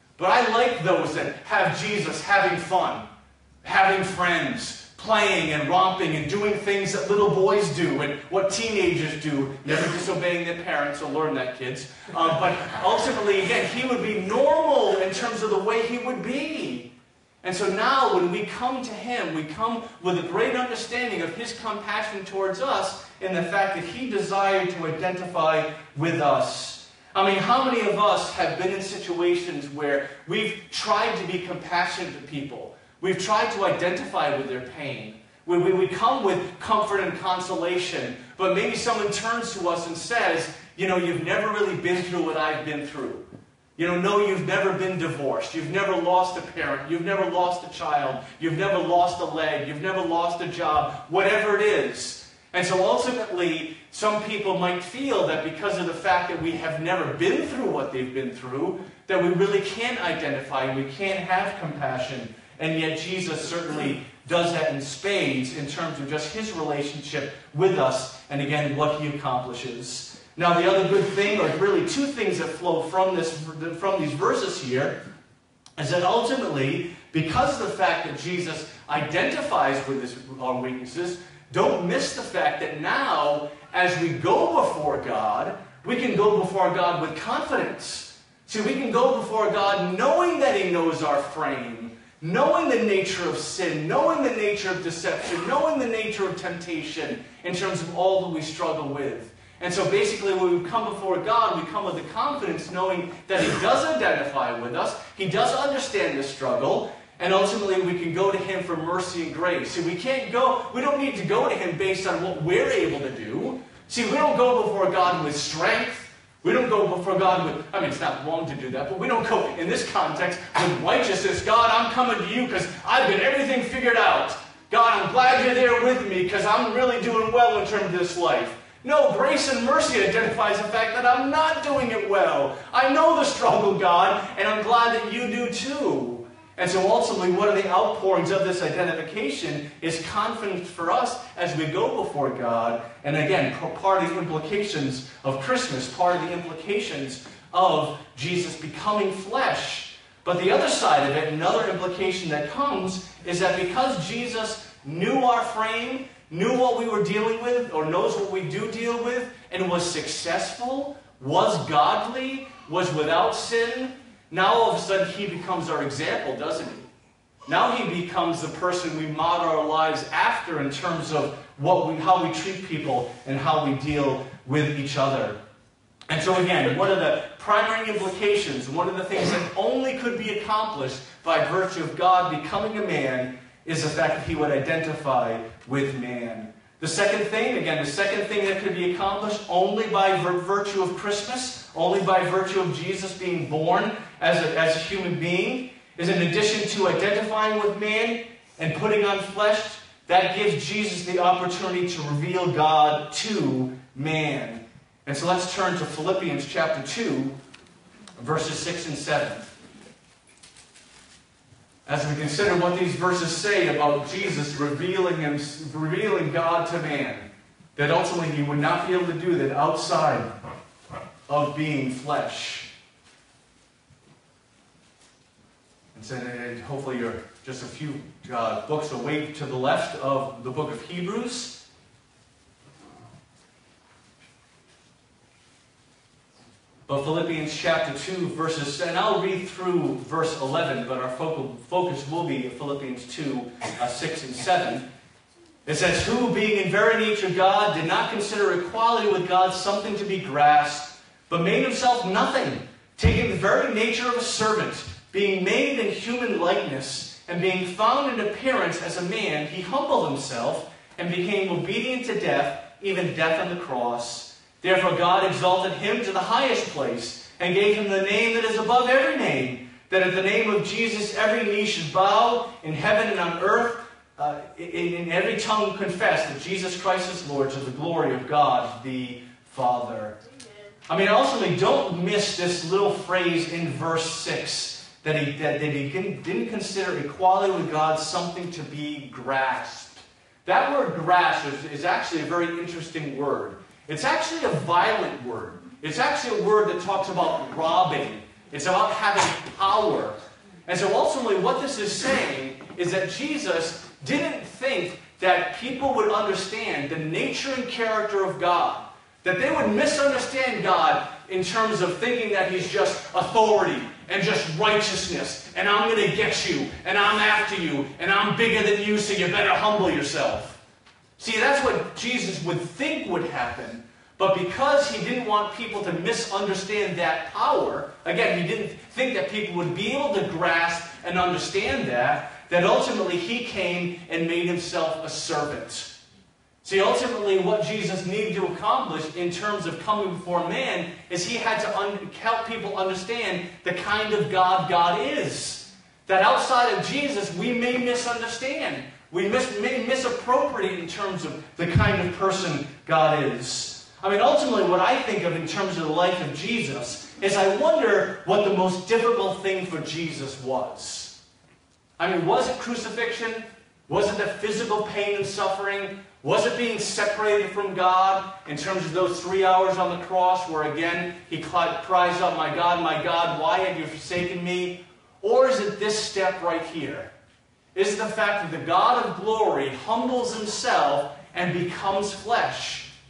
But I like those that have Jesus having fun, having friends, playing and romping and doing things that little boys do and what teenagers do, never disobeying their parents, so learn that, kids. Um, but ultimately, again, he would be normal in terms of the way he would be. And so now, when we come to him, we come with a great understanding of his compassion towards us and the fact that he desired to identify with us. I mean, how many of us have been in situations where we've tried to be compassionate to people? We've tried to identify with their pain. We, we, we come with comfort and consolation, but maybe someone turns to us and says, you know, you've never really been through what I've been through. You know, no, you've never been divorced. You've never lost a parent. You've never lost a child. You've never lost a leg. You've never lost a job. Whatever it is. And so ultimately, some people might feel that because of the fact that we have never been through what they've been through, that we really can't identify, and we can't have compassion. And yet Jesus certainly does that in spades in terms of just his relationship with us and again what he accomplishes. Now the other good thing, or really two things that flow from this from these verses here, is that ultimately, because of the fact that Jesus identifies with his, our weaknesses, don't miss the fact that now, as we go before God, we can go before God with confidence. See, we can go before God knowing that He knows our frame, knowing the nature of sin, knowing the nature of deception, knowing the nature of temptation in terms of all that we struggle with. And so basically, when we come before God, we come with the confidence knowing that He does identify with us, He does understand the struggle, And ultimately, we can go to Him for mercy and grace. See, we can't go, we don't need to go to Him based on what we're able to do. See, we don't go before God with strength. We don't go before God with, I mean, it's not wrong to do that, but we don't go in this context with righteousness. God, I'm coming to you because I've got everything figured out. God, I'm glad you're there with me because I'm really doing well in terms of this life. No, grace and mercy identifies the fact that I'm not doing it well. I know the struggle, God, and I'm glad that you do too. And so ultimately, one of the outpourings of this identification is confidence for us as we go before God. And again, part of the implications of Christmas, part of the implications of Jesus becoming flesh. But the other side of it, another implication that comes, is that because Jesus knew our frame, knew what we were dealing with, or knows what we do deal with, and was successful, was godly, was without sin, now all of a sudden he becomes our example, doesn't he? Now he becomes the person we model our lives after in terms of what we, how we treat people and how we deal with each other. And so again, one of the primary implications, one of the things that only could be accomplished by virtue of God becoming a man is the fact that he would identify with man. The second thing, again, the second thing that could be accomplished only by virtue of Christmas, only by virtue of Jesus being born as a, as a human being, is in addition to identifying with man and putting on flesh, that gives Jesus the opportunity to reveal God to man. And so let's turn to Philippians chapter 2, verses 6 and 7 as we consider what these verses say about Jesus revealing, him, revealing God to man, that ultimately he would not be able to do that outside of being flesh. And so hopefully you're just a few uh, books away to the left of the book of Hebrews. But Philippians chapter 2, verses, and I'll read through verse 11, but our focal, focus will be Philippians 2, uh, 6 and 7. It says, Who, being in very nature God, did not consider equality with God something to be grasped, but made himself nothing, taking the very nature of a servant, being made in human likeness, and being found in appearance as a man, he humbled himself and became obedient to death, even death on the cross. Therefore God exalted him to the highest place and gave him the name that is above every name, that at the name of Jesus every knee should bow in heaven and on earth, uh, in, in every tongue confess that Jesus Christ is Lord to the glory of God the Father. I mean, ultimately, don't miss this little phrase in verse 6 that he, that, that he didn't consider equality with God something to be grasped. That word grasp is, is actually a very interesting word. It's actually a violent word. It's actually a word that talks about robbing. It's about having power. And so ultimately, what this is saying is that Jesus didn't think that people would understand the nature and character of God. That they would misunderstand God in terms of thinking that He's just authority and just righteousness, and I'm going to get you, and I'm after you, and I'm bigger than you, so you better humble yourself. See, that's what Jesus would think would happen. But because he didn't want people to misunderstand that power, again, he didn't think that people would be able to grasp and understand that, that ultimately he came and made himself a servant. See, ultimately, what Jesus needed to accomplish in terms of coming before man is he had to help people understand the kind of God God is. That outside of Jesus, we may misunderstand. We mis may misappropriate in terms of the kind of person God is. I mean, ultimately, what I think of in terms of the life of Jesus is I wonder what the most difficult thing for Jesus was. I mean, was it crucifixion? Was it the physical pain and suffering? Was it being separated from God in terms of those three hours on the cross where again he cries out, My God, my God, why have you forsaken me? Or is it this step right here? Is the fact that the God of glory humbles himself and becomes flesh.